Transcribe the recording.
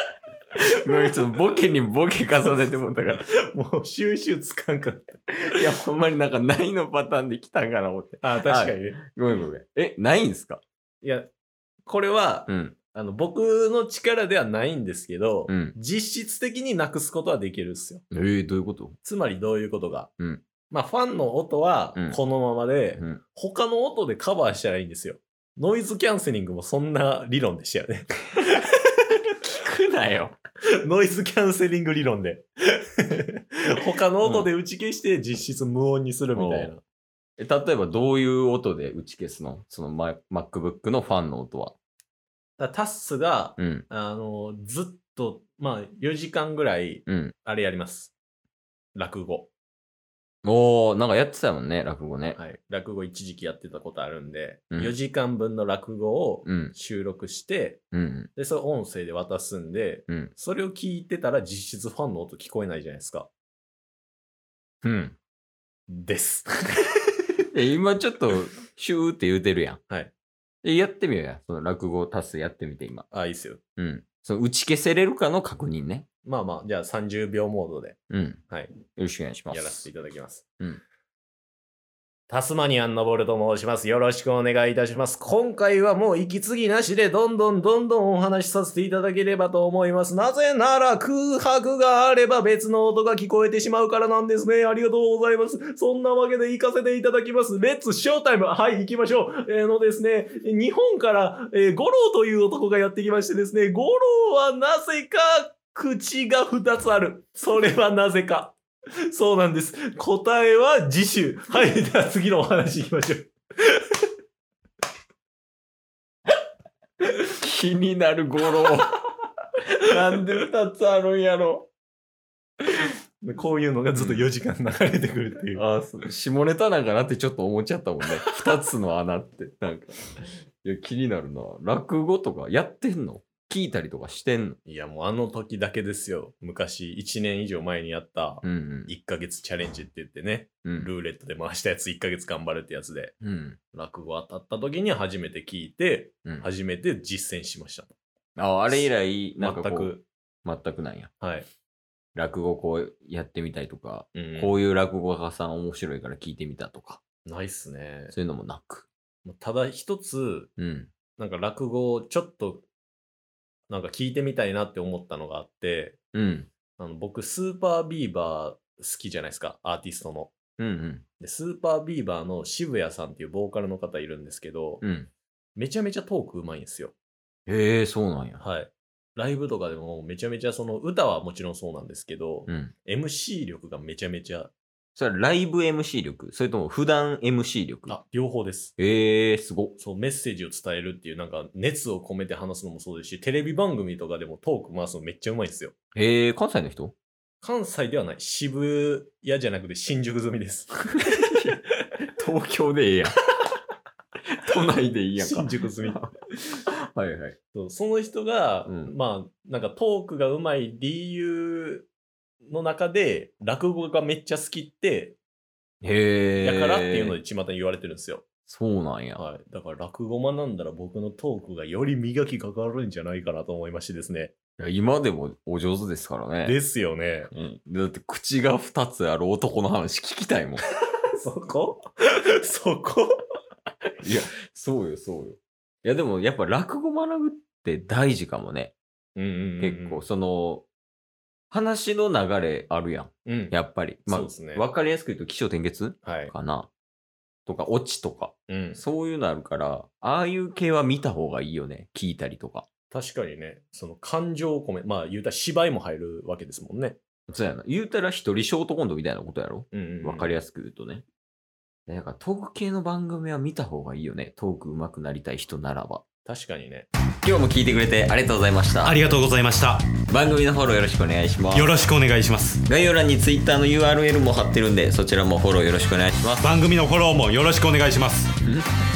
ごめんちょっとボケにボケ重ねてもったから。 もう収集つかんかっいや、ほんまになんかないのパターンで来たんかな思って。た。あ、確かにね。い、ごめんごめん。え、ないんすかや、これは、ん。あの、僕の力ではないんですけど、うん。実質的になくすことはできるっすよ。えー、どういうことつまりどういうことか。うんまあ、ファンの音はうんこのままで、ん。他の音でカバーしたらいいんですよ。ノイズキャンセリングもそんな理論でしたよね。 聞くなよ。ノイズキャンセリング理論で。 他の音で打ち消して実質無音にするみたいな。え例えばどういう音で打ち消すのそのマ MacBook のファンの音は。だからタッスが、うん。あの、ずっと、まあ、4時間ぐらい、うん。あれやります。落語。おー、なんかやってたもんね、落語ね。はい。落語一時期やってたことあるんで、うん4時間分の落語をうん。収録して、うん。で、それ音声で渡すんで、うんそれを聞いてたら実質ファンの音聞こえないじゃないですか。うん。です。 え今ちょっと、シューって言うてるやん。はいえ。やってみようや。その落語達成やってみて、今。あ、いいっすよ。うん。その打ち消せれるかの確認ね。まあまあ、じゃあ30秒モードでうん。はいよろしくお願いします。やらせていただきます。うんタスマニアンのボルと申します。よろしくお願いいたします。今回はもう息継ぎなしでどんどんどんどんお話しさせていただければと思います。なぜなら空白があれば別の音が聞こえてしまうからなんですね。ありがとうございます。そんなわけで行かせていただきます。レッツショータイムはい、行きましょう。えーのですね、日本から、えー、五郎という男がやってきましてですね、五郎はなぜか口が二つある。それはなぜか。 そうなんです。答えは次 週。はい。では次のお話いきましょう。気になる語呂。 なんで二つあるんやろ。 こういうのがずっと4時間流れてくるっていう。あそう下ネタなんかなってちょっと思っちゃった もんね。二つの穴って。なんか。いや、気になるな。落語とかやってんの聞いたりとかしてんのいや、もうあの時だけですよ。昔、1年以上前にやった、うん1ヶ月チャレンジって言ってね、うん。うん。ルーレットで回したやつ1ヶ月頑張るってやつで、うん。落語当たった時に初めて聞いて、うん、初めて実践しました。ああれ以来、なん全かこう、く。全くなんや。はい。落語こうやってみたいとか、うんこういう落語家さん面白いから聞いてみたとか、ないっすね。そういうのもなく。ただ一つ、うん。なんか落語をちょっと、なんか聞いてみたいなって思ったのがあって、うん。あの僕、スーパービーバー好きじゃないですか、アーティストの。うんうん。で、スーパービーバーの渋谷さんっていうボーカルの方いるんですけど、うん。めちゃめちゃトークうまいんですよ。へえ、そうなんや。はい。ライブとかでもめちゃめちゃその歌はもちろんそうなんですけど、うん。 MC 力がめちゃめちゃ、それはライブ MC 力それとも普段 MC 力あ、両方です。ええすごっ。そう、メッセージを伝えるっていうなんか熱を込めて話すのもそうですし、テレビ番組とかでもトーク回すのめっちゃうまいんですよ。ええ関西の人関西ではない。渋谷じゃなくて新宿済みです。東京でええやん。 都内でいい やんか。新宿済み。はいはい。そうその人が、うんまあ、なんかトークがうまい理由の中で、落語がめっちゃ好きって、へえ。やからっていうので巷に言われてるんですよ。そうなんや。はい。だから落語学んだら僕のトークがより磨きかかるんじゃないかなと思いましてですね。いや今でもお上手ですからね。です よね。うん、だって口が2つある男の話聞きた いもん。そこ そこいや、そうよ、そうよ。いや、でもやっぱ落語学ぶって大事かもね。結結構、。その、話の流れあるやん。うん。やっぱり。まそうですねあ、。わかりやすく言うと起承転結はい。かな。とか、オチとか。うん。そういうのあるから、ああいう系は見た方がいいよね。聞いたりとか。確かにね、その感情を込め、まあ言うたら芝居も入るわけですもんね。そうやな。言うたら一人ショートコントみたいなことやろ。うんわかりややすく言うとね。だからトーク系の番組は見た方がいいよね。トーク上手くなりたい人ならば。確かにね。今日も聞いてくれてありがとうございました。ありがとうございました。番組のフォローよろしくお願いしますよ。ろしくお願いします。概要欄に Twitter の URL も貼ってるんで、そちらもフォローよろしくお願いします。番組のフォローもよろしくお願いします。